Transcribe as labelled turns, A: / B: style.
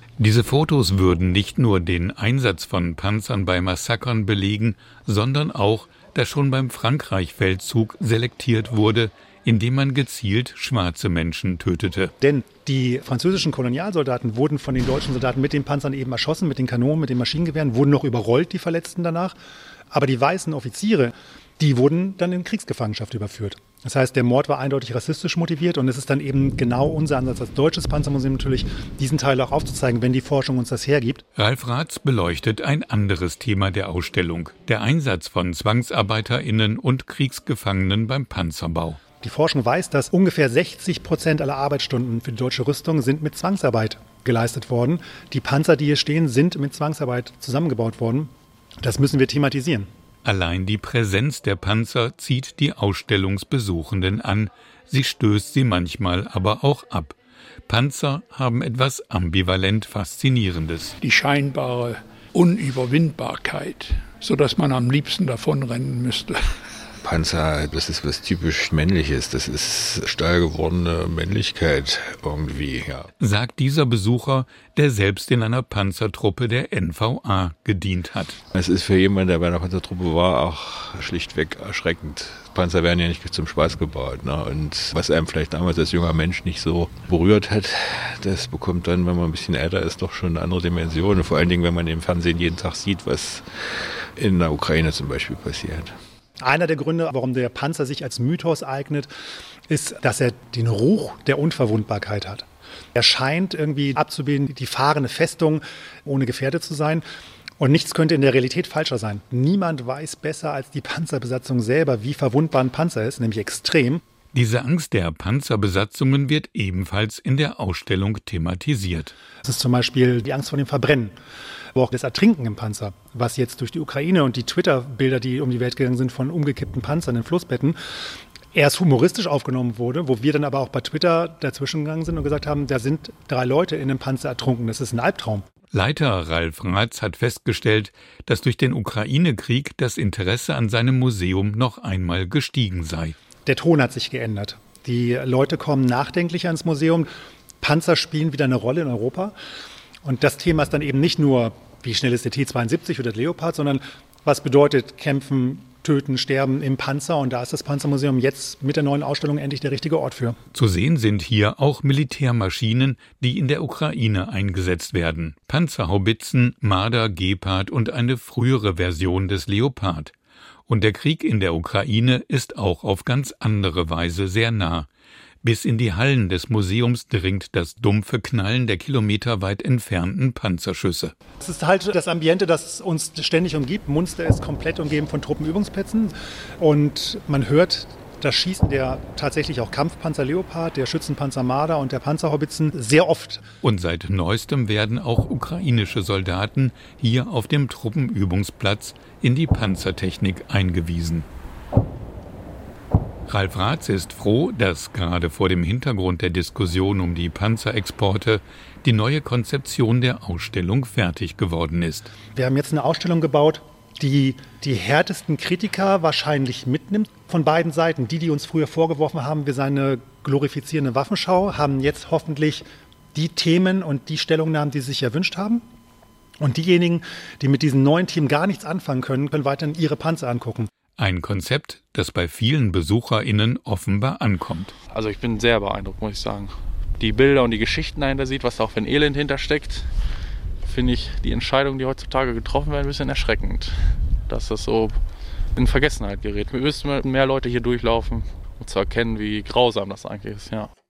A: Diese Fotos würden nicht nur den Einsatz von Panzern bei Massakern belegen, sondern auch, dass schon beim Frankreich-Feldzug selektiert wurde, indem man gezielt schwarze Menschen tötete.
B: Denn die französischen Kolonialsoldaten wurden von den deutschen Soldaten mit den Panzern eben erschossen, mit den Kanonen, mit den Maschinengewehren, wurden noch überrollt, die Verletzten danach. Aber die weißen Offiziere, die wurden dann in Kriegsgefangenschaft überführt. Das heißt, der Mord war eindeutig rassistisch motiviert und es ist dann eben genau unser Ansatz als deutsches Panzermuseum natürlich, diesen Teil auch aufzuzeigen, wenn die Forschung uns das hergibt.
A: Ralf Ratz beleuchtet ein anderes Thema der Ausstellung, der Einsatz von ZwangsarbeiterInnen und Kriegsgefangenen beim Panzerbau.
B: Die Forschung weiß, dass ungefähr 60 Prozent aller Arbeitsstunden für die deutsche Rüstung sind mit Zwangsarbeit geleistet worden. Die Panzer, die hier stehen, sind mit Zwangsarbeit zusammengebaut worden. Das müssen wir thematisieren.
A: Allein die Präsenz der Panzer zieht die Ausstellungsbesuchenden an, sie stößt sie manchmal aber auch ab. Panzer haben etwas ambivalent Faszinierendes.
C: Die scheinbare Unüberwindbarkeit, sodass man am liebsten davonrennen müsste.
D: Panzer, das ist was typisch Männliches. Das ist steil gewordene Männlichkeit irgendwie, ja.
A: Sagt dieser Besucher, der selbst in einer Panzertruppe der NVA gedient hat.
D: Es ist für jemanden, der bei einer Panzertruppe war, auch schlichtweg erschreckend. Panzer werden ja nicht zum Spaß gebaut. Ne? Und was einem vielleicht damals als junger Mensch nicht so berührt hat, das bekommt dann, wenn man ein bisschen älter ist, doch schon eine andere Dimension. vor allen Dingen, wenn man im Fernsehen jeden Tag sieht, was in der Ukraine zum Beispiel passiert.
B: Einer der Gründe, warum der Panzer sich als Mythos eignet, ist, dass er den Ruch der Unverwundbarkeit hat. Er scheint irgendwie abzubilden, die fahrende Festung, ohne gefährdet zu sein. Und nichts könnte in der Realität falscher sein. Niemand weiß besser als die Panzerbesatzung selber, wie verwundbar ein Panzer ist, nämlich extrem.
A: Diese Angst der Panzerbesatzungen wird ebenfalls in der Ausstellung thematisiert.
B: Das ist zum Beispiel die Angst vor dem Verbrennen. Aber auch das Ertrinken im Panzer, was jetzt durch die Ukraine und die Twitter-Bilder, die um die Welt gegangen sind von umgekippten Panzern in Flussbetten, erst humoristisch aufgenommen wurde, wo wir dann aber auch bei Twitter dazwischen gegangen sind und gesagt haben, da sind drei Leute in einem Panzer ertrunken. Das ist ein Albtraum.
A: Leiter Ralf Ratz hat festgestellt, dass durch den Ukraine-Krieg das Interesse an seinem Museum noch einmal gestiegen sei.
B: Der Ton hat sich geändert. Die Leute kommen nachdenklicher ins Museum. Panzer spielen wieder eine Rolle in Europa. Und das Thema ist dann eben nicht nur, wie schnell ist der T-72 oder der Leopard, sondern was bedeutet Kämpfen töten, sterben im Panzer. Und da ist das Panzermuseum jetzt mit der neuen Ausstellung endlich der richtige Ort für.
A: Zu sehen sind hier auch Militärmaschinen, die in der Ukraine eingesetzt werden. Panzerhaubitzen, Marder, Gepard und eine frühere Version des Leopard. Und der Krieg in der Ukraine ist auch auf ganz andere Weise sehr nah. Bis in die Hallen des Museums dringt das dumpfe Knallen der kilometerweit entfernten Panzerschüsse.
B: Es ist halt das Ambiente, das uns ständig umgibt. Munster ist komplett umgeben von Truppenübungsplätzen und man hört das Schießen der tatsächlich auch Kampfpanzer Leopard, der Schützenpanzer Marder und der Panzerhaubitzen sehr oft.
A: Und seit neuestem werden auch ukrainische Soldaten hier auf dem Truppenübungsplatz in die Panzertechnik eingewiesen. Ralf Ratz ist froh, dass gerade vor dem Hintergrund der Diskussion um die Panzerexporte die neue Konzeption der Ausstellung fertig geworden ist.
B: Wir haben jetzt eine Ausstellung gebaut, die die härtesten Kritiker wahrscheinlich mitnimmt von beiden Seiten. Die, die uns früher vorgeworfen haben, wir seien eine glorifizierende Waffenschau, haben jetzt hoffentlich die Themen und die Stellungnahmen, die sie sich erwünscht haben. Und diejenigen, die mit diesem neuen Team gar nichts anfangen können, können weiterhin ihre Panzer angucken.
A: Ein Konzept, das bei vielen BesucherInnen offenbar ankommt.
E: Also ich bin sehr beeindruckt, muss ich sagen. Die Bilder und die Geschichten dahinter sieht, was da auch für ein Elend hintersteckt, finde ich die Entscheidungen, die heutzutage getroffen werden, ein bisschen erschreckend. Dass das so in Vergessenheit gerät. Wir müssen mehr Leute hier durchlaufen, um zu erkennen, wie grausam das eigentlich ist, ja.